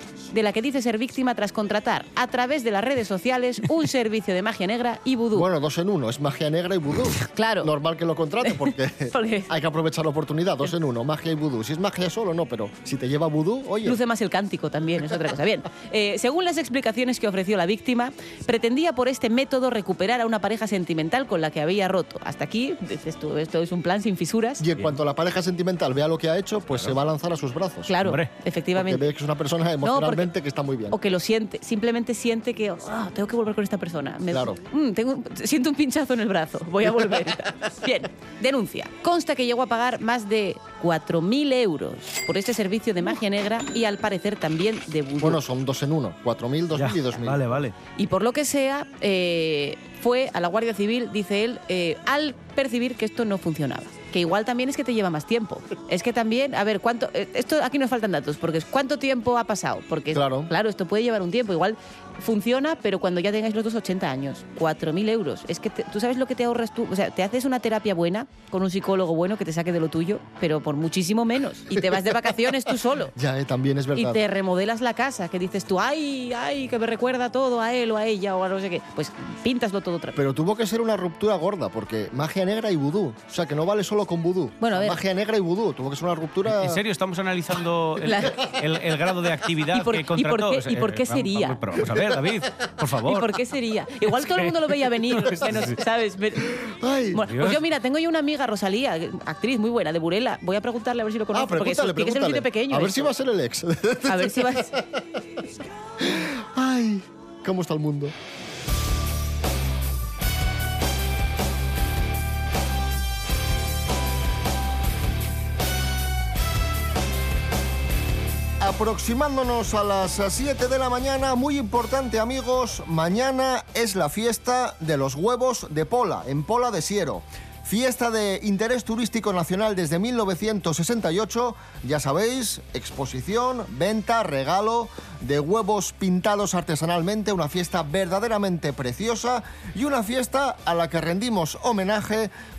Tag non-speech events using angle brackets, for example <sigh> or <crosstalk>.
de la que dice ser víctima tras contratar a través de las redes sociales un <laughs> servicio de magia negra y vudú. Bueno, dos en uno, es magia negra y vudú. <laughs> Claro. Normal que lo <laughs> contrate porque <laughs> hay que aprovechar la oportunidad, dos en uno, magia y vudú. Si es magia solo, no, pero si te lleva vudú, oye. Luce más el cántico también, es otra cosa. Bien, eh, según las explicaciones que ofreció la víctima, pretendía por este método recuperar a una pareja sentimental con la que había roto. Hasta aquí, dices tú, esto es un plan sin fisuras. Y en cuanto la pareja sentimental vea lo que ha hecho, pues se va a lanzar a sus brazos. Claro, efectivamente. Porque ve que es una persona emocionalmente que está muy bien. O que lo siente, simplemente siente que "Ah, tengo que volver con esta persona. Me- Claro. Mm, tengo- siento un pinchazo en el brazo, voy a <laughs> volver. Bien, denuncia. Consta que llegó a pagar más de 4.000 euros por este servicio de magia negra y al parecer también de vudú. Bueno, son dos en uno, 4.000, 2.000 y 2.000. Vale, vale. Y por lo que sea, eh, fue a la Guardia Civil, dice él, eh, al percibir que esto no funcionaba. que igual también es que te lleva más tiempo. Es que también, a ver, cuánto eh, esto aquí nos faltan datos, porque es cuánto tiempo ha pasado, porque Claro. esto puede llevar un tiempo, igual funciona, pero cuando ya tengáis los dos 80 años, 4.000 euros, es que te- tú sabes lo que te ahorras tú, o sea, te haces una terapia buena con un psicólogo bueno que te saque de lo tuyo, pero por muchísimo menos, y te vas de vacaciones tú solo. Ya, eh, también es Y verdad. te remodelas la casa, que dices tú, ay, ay, que me recuerda todo a él o a ella o a no sé qué. Pues pintaslo todo otra vez. Pero tuvo que ser una ruptura gorda, porque magia negra y vudú. O sea, que no vale solo con vudú. Bueno, a ver. Magia negra y vudú. Tuvo que ser una ruptura... <laughs> En serio, estamos analizando el, La- el- el grado de actividad ¿Y por- que y por qué- contrató. y por qué Eh, vamos- sería? vamos- Pero vamos a ver, David, por <laughs> favor. ¿Y por qué sería? <laughs> Igual todo el mundo lo veía venir, se nos- Sí. ¿sabes? Me- Bueno, pues Dios. yo, mira, tengo yo una amiga, Rosalía, actriz muy buena, de Burela. Voy a preguntarle a ver si lo conoce, Ah, porque eso pregúntale, tiene que ser un sitio pregúntale. pequeño. A ver eso. si va a ser el ex. A ver si va a <laughs> ser- <laughs> Ay, cómo está el mundo. Aproximándonos a las 7 de la mañana, muy importante amigos, mañana es la fiesta de los huevos de Pola, en Pola de Siero. Fiesta de interés turístico nacional desde 1968, ya sabéis, exposición, venta, regalo de huevos pintados artesanalmente, una fiesta verdaderamente preciosa y una fiesta a la que rendimos homenaje